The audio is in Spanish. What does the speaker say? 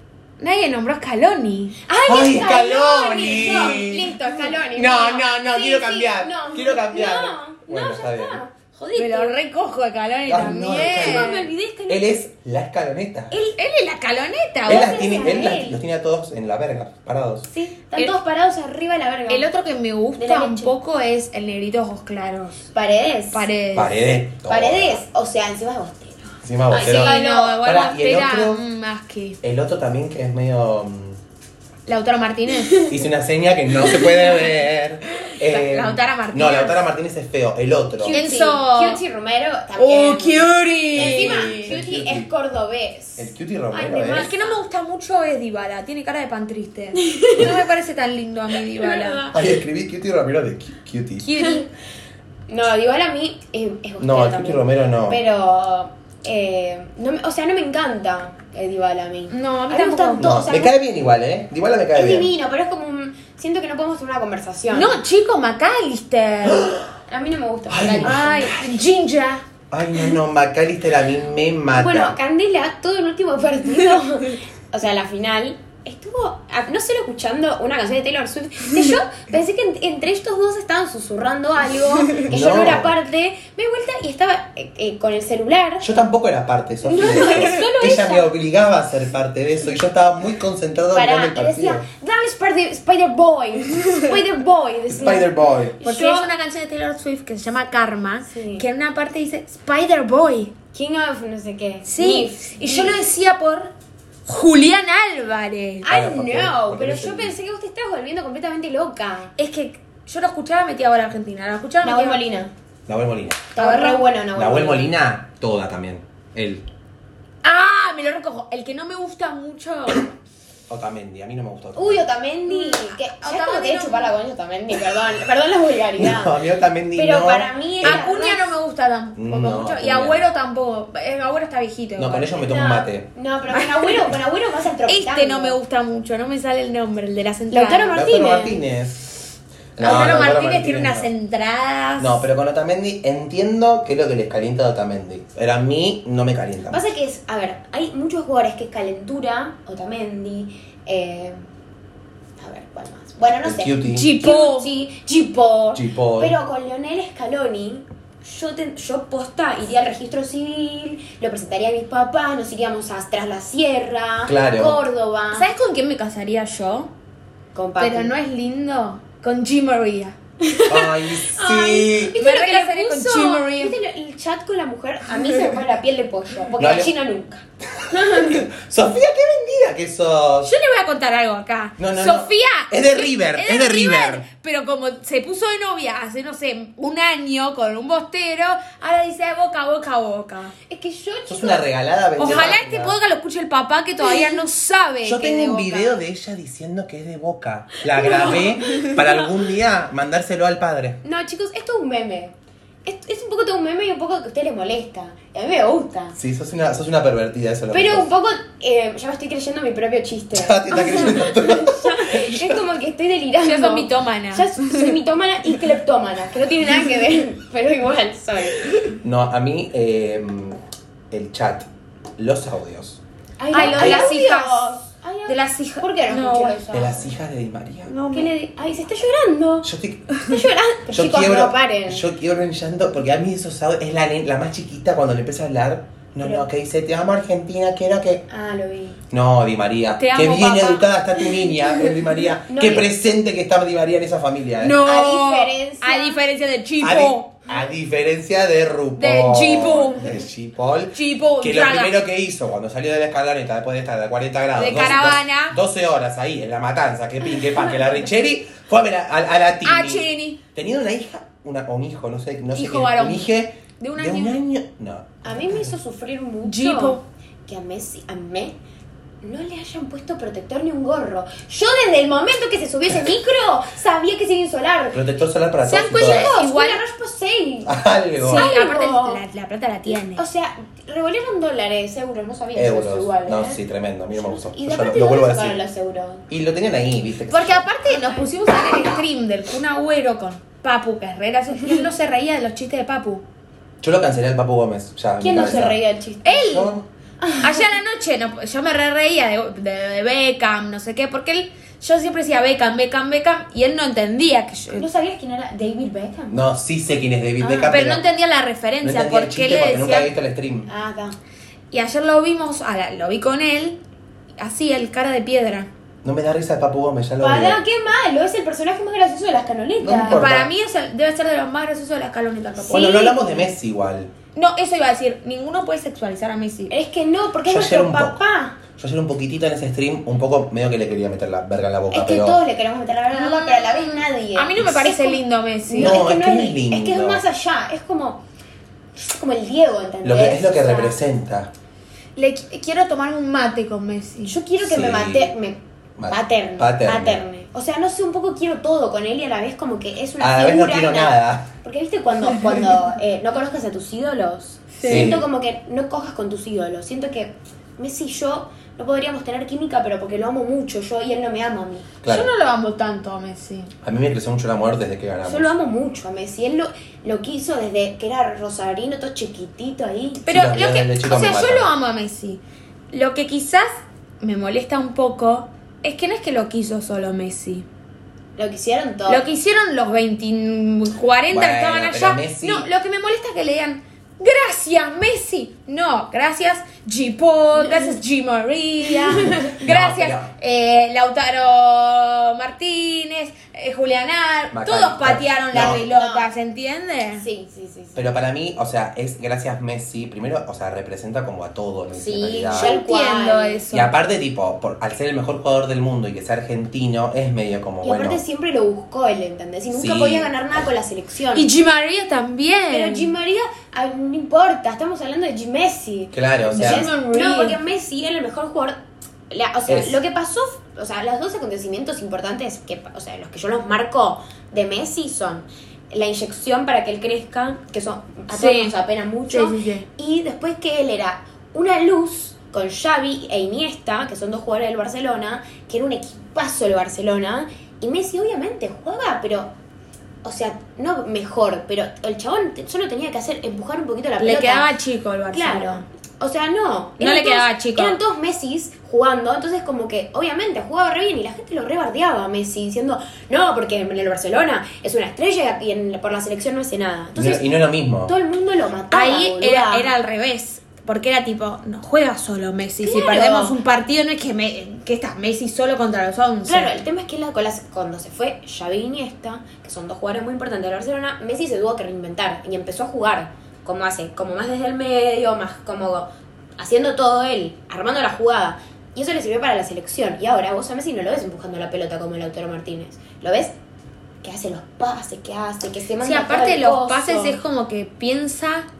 Nadie nombró a Scaloni. Ah, ¡Ay, Scaloni! Scaloni! No, listo, Scaloni. No, mío. no, no, quiero cambiar, quiero cambiar. No, Bueno, no, está ya bien. está. Me Jodiste. lo recojo a Scaloni Ah, no, también. Scaloni. me olvidé, este Scaloni. Él es la escaloneta. Él, él es la caloneta. él vos. las tiene, gracias a él las- él. los tiene a todos en la verga, parados. Sí, están El- todos parados arriba de la verga. El otro que me De la gusta un leche. poco es el negrito ojos claros. Paredes. Paredes. Paredes. todo. Paredes, o sea, encima es bostero. Encima Ay, bostero. Ay, no, igual Pará, ¿y el Bostera, otro? mm, más que. El otro también que es medio. mm, Lautaro Martínez. Hice una seña que no se puede ver. Eh, La- Lautaro Martínez. No, Lautara Martínez es feo. El otro. ¿Quién? Enzo. Cutie Romero también. cutie! Encima, Oh, El Cutie Cutie. es cordobés. El Cutie Ay, Romero ¿eh? me El es. que no me gusta mucho es Dybala, tiene cara de pan triste. No me parece tan lindo a mí Dybala. Ay, escribí Cutie Romero de Cu- Cutie. Cutie. No, igual a mí es, es bostero No, el Cutie también. Romero no. Pero, eh, no me- o sea, no me encanta el Dybala a mí. No, a mí me tampoco. gustan No, todos, o sea, me cae bien igual, ¿eh? Igual me cae Es bien. divino, pero es como un... Siento que no podemos tener una conversación. No, chico, McAllister. A mí no me gusta. Ay. Candela. Ay, Ginger. Ay, no, no, Macalister a mí me mata. Bueno, Candela, todo el último partido, o sea, la final, estuvo, ah, no solo escuchando una canción de Taylor Swift, que yo pensé que en- entre estos dos estaban susurrando algo, que yo no No. era parte, me di vuelta y estaba eh, eh, con el celular. Yo tampoco era parte de Sofía. No, de eso. solo ella ella. me obligaba a ser parte de eso y yo estaba muy concentrado en Para, el y partido. decía, dame Spider- Spider Boy, Spider Boy, decía. Spider Boy. Porque Yo- es una canción de Taylor Swift que se llama Karma, Sí. que en una parte dice Spider Boy. King of no sé qué. Sí. Nips. y yo lo decía por Julián Álvarez. Ah, I Para, porque- know, porque pero Ah, no yo sé. pensé que vos te estabas volviendo completamente loca. Es que yo lo escuchaba metida ahora Argentina, lo escuchaba Nahuel metida- Molina. Nahuel Molina. Estaba re bueno Nahuel, Nahuel Molina, toda también. Él. Ah, me lo recojo. El que no me gusta mucho. Otamendi, a mí no me gustó. Uy, Otamendi. Que, ya es como que Otamendi no- chupar la coña Otamendi, perdón. Perdón la vulgaridad. No, a mí Otamendi pero no. para mí era Acuña no me gusta tampoco No, mucho. Y Acuña. Agüero tampoco. Eh, Agüero está viejito. Ah, No, igual. con ellos me tomo un No, mate. No, pero con Agüero, con Agüero vas al tropical. Este no me gusta mucho, no me sale el nombre, el de las entradas. Lautaro Martínez. Lautaro Martínez. No, Lautaro Martínez tiene Martínez unas no. entradas. No, pero con Otamendi entiendo que es lo que les calienta a Otamendi. Pero a mí no me calienta. Pasa que es, a ver, hay muchos jugadores que es calentura, Otamendi, eh, a ver, ¿cuál más? Bueno, no El sé. Cutie. Chipo. Cuti, Chipo. Chipo. Pero con Leonel Scaloni, yo, te- yo posta iría al registro civil, lo presentaría a mis papás, nos iríamos a Tras la Sierra, Claro. Córdoba. ¿Sabes con quién me casaría yo? Con Paco. Pero no es lindo. Con G. María. Ay, sí. ¿Viste Me lo que reí la serie le con puso? Chimmery. ¿Viste lo- el chat con la mujer? A mí se me pone la piel de pollo, porque No, la le- China nunca. Sofía, qué vendida que sos. Yo le voy a contar algo acá. No, no, Sofía. no. Es de River, es de River. Pero como se puso de novia hace, no sé, un año con un bostero, ahora dice boca, boca, boca. Es que yo, Sos chicos, una regalada vendida. Ojalá este podcast lo escuche el papá que todavía no sabe. Yo que tengo es un Boca. video de ella diciendo que es de boca. La grabé para algún día mandárselo al padre. No, chicos, esto es un meme. Es, es un poco todo un meme y un poco que a ustedes les molesta. Y a mí me gusta. Sí, sos una, sos una pervertida, eso es lo que Pero sos. un poco, eh, ya me estoy creyendo mi propio chiste. Ya te está creyendo todo. es como que estoy delirando. Ya sos mitómana. Ya soy mitómana y cleptómana, que no tiene nada que ver, pero igual soy. No, a mí eh, el chat, los audios Ay, Ay, lo de las audios. hijas. Ay, De las hijas. ¿Por qué no, No, escucho bueno. eso? de las hijas de Di María. No, ¿Qué le di- Ay, se está llorando. Yo estoy... Se está llorando. Yo chicos, quiebro, no paren. yo quiebro en llanto porque a mí esos audios es la, nen- la más chiquita cuando le empieza a hablar. No, Pero- no, que dice, te amo Argentina, quiero que... Ah, lo vi. No, Di María, Te que amo, bien papá. educada está tu niña, eh, Di María. No, Qué Di- presente que está Di María en esa familia. eh. No. A diferencia- A diferencia de A, di- Chipo. a diferencia de RuPaul. De Chipul. De Chipol. Chipul, Que lo traga. primero que hizo cuando salió de la escaloneta después de estar de 40 grados. De caravana. 12 horas ahí en la matanza, que pin, que pan, que la Richeri. Fue a ver a, a- a la Tini. A Ah, Chini. Teniendo una hija, una, o un hijo, no sé. No sé Hijo qué, varón. Un hije De un De año. No. A mí me hizo sufrir mucho Jipo. que a Messi, a me no le hayan puesto protector ni un gorro. Yo desde el momento que se subió ese micro sabía que se iba a insolar. Protector solar para Se todos. dan cuenta y todas. Chicos, Igual- igual la Roche Posay. Algo. Sí, Algo. aparte la, la plata la tiene. O sea, revolvieron dólares, euros, no sabía eso, Euros. es igual. ¿eh? No, sí, tremendo. A mí no me gustó. Y Yo de ya lo, aparte, lo ¿dónde vuelvo a sacaron decir. los euros? Y lo tenían ahí, viste. que- Porque aparte nos pusimos a ver el stream del Kun Agüero con Papu Carreras y él no se reía de los chistes de Papu. Yo lo cancelé al Papu Gómez. Ya, en ¿Quién mi no se cabeza. reía del chiste? Él, Yo- ayer a la noche, no, yo me re reía de, de- de Beckham, no sé qué, porque él, yo siempre decía Beckham, Beckham, Beckham, y él no entendía que Eh. yo... ¿No sabías quién era David Beckham? No, sí sé quién es David Ah, Beckham. Pero no entendía la no referencia, entendía el porque chiste él le porque nunca decía... había visto el stream. Ah, acá. Y ayer lo vimos, a la- lo vi con él, así, el cara de piedra. No me da risa el Papu Gómez, ya lo Pará, veo. qué malo, es el personaje más gracioso de las No me canolitas. importa. Para mí es el- debe ser de los más graciosos de las calonetas. Papu. Bueno, Sí. no hablamos de Messi igual. No, eso iba a decir, ninguno puede sexualizar a Messi. es que no, porque es Yo ayer nuestro un poco. papá. Yo ayer un poquitito en ese stream, un poco medio que le quería meter la verga en la boca, Es que Ah, pero. todos le queremos meter la verdad en la boca, pero a la vez nadie. Ah. A mí no me parece Es como- lindo Messi. No, es que no es es lindo. Es que es más allá, es como. Es como el Diego, ¿entendés? Lo que, es lo que O sea, representa. Le qui- quiero tomar un mate con Messi. Yo quiero que Sí. me mate. Me, Ma- paterne, paterne. paterne. O sea, no sé, un poco quiero todo con él y a la vez como que es una A la vez no figura. quiero una- nada. Porque viste cuando, cuando eh, no conozcas a tus ídolos, Sí. siento como que no cojas con tus ídolos. Siento que Messi y yo no podríamos tener química, pero porque lo amo mucho yo y él no me ama a mí. Claro. Yo no lo amo tanto a Messi. A mí me creció mucho el amor desde que ganamos. Yo lo amo mucho a Messi. Él lo, lo quiso desde que era rosarino, todo chiquitito ahí. Pero Sí, los lo videos de que. chico O sea, me yo matan. lo amo a Messi. Lo que quizás me molesta un poco es que no es que lo quiso solo Messi. Lo quisieron todo. Lo que hicieron los 20, 40 Bueno, que estaban pero allá. Messi- No, lo que me molesta es que le digan. Gracias, Messi. No, gracias, Gipo, gracias, G. María, gracias, pero- eh, Lautaro Martínez, eh, Julián Ar- Macarita. Todos patearon No. la pelota, No. ¿se entiende? Sí, sí, sí. sí. Pero para mí, o sea, es gracias Messi. Primero, o sea, representa como a todo Messi en Sí, realidad. Yo Tal entiendo cual. eso. Y aparte, tipo, por- al ser el mejor jugador del mundo y que sea argentino, es medio como, y bueno. aparte siempre lo buscó él, ¿entendés? Y nunca Sí. podía ganar nada con la selección. Y G. María también. Pero Jim María, ah, no importa, estamos hablando de Jim Messi. Claro, o sea. ¿Entendés? Jim María. No, porque Messi era el mejor jugador. La- o sea, Es. lo que pasó, o sea, los dos acontecimientos importantes, que, pa- o sea, los que yo los marco de Messi son la inyección para que él crezca, que son a todos Sí. nos apena mucho, Sí, sí, sí. y después que él era una luz con Xavi e Iniesta, que son dos jugadores del Barcelona, que era un equipazo el Barcelona, y Messi obviamente jugaba, pero, o sea, no mejor, pero el chabón te- solo tenía que hacer, empujar un poquito la le pelota. quedaba chico el Barcelona. Claro. O sea, no. No le quedaba chico. Eran todos Messis jugando, entonces como que obviamente jugaba re bien y la gente lo rebardeaba a Messi diciendo, no, porque en el Barcelona es una estrella y en- por la selección no hace nada. Entonces no- y no es lo mismo. todo el mundo lo mataba. Ahí Ah, boluda. era, era al revés. Porque era tipo, no juega solo Messi. Si Claro. perdemos un partido, no es que, me, que está Messi solo contra los 11. Claro, el tema es que la cola, cuando se fue Xavi y Iniesta, que son dos jugadores muy importantes del Barcelona, Messi se tuvo que reinventar y empezó a jugar como hace, como más desde el medio, más como haciendo todo él, armando la jugada. Y eso le sirvió para la selección. Y ahora vos a Messi no lo ves empujando la pelota como el Lautaro Martínez. Lo ves que hace los pases, que hace, que se manda Sí, fuera aparte del los coso. pases es como que piensa,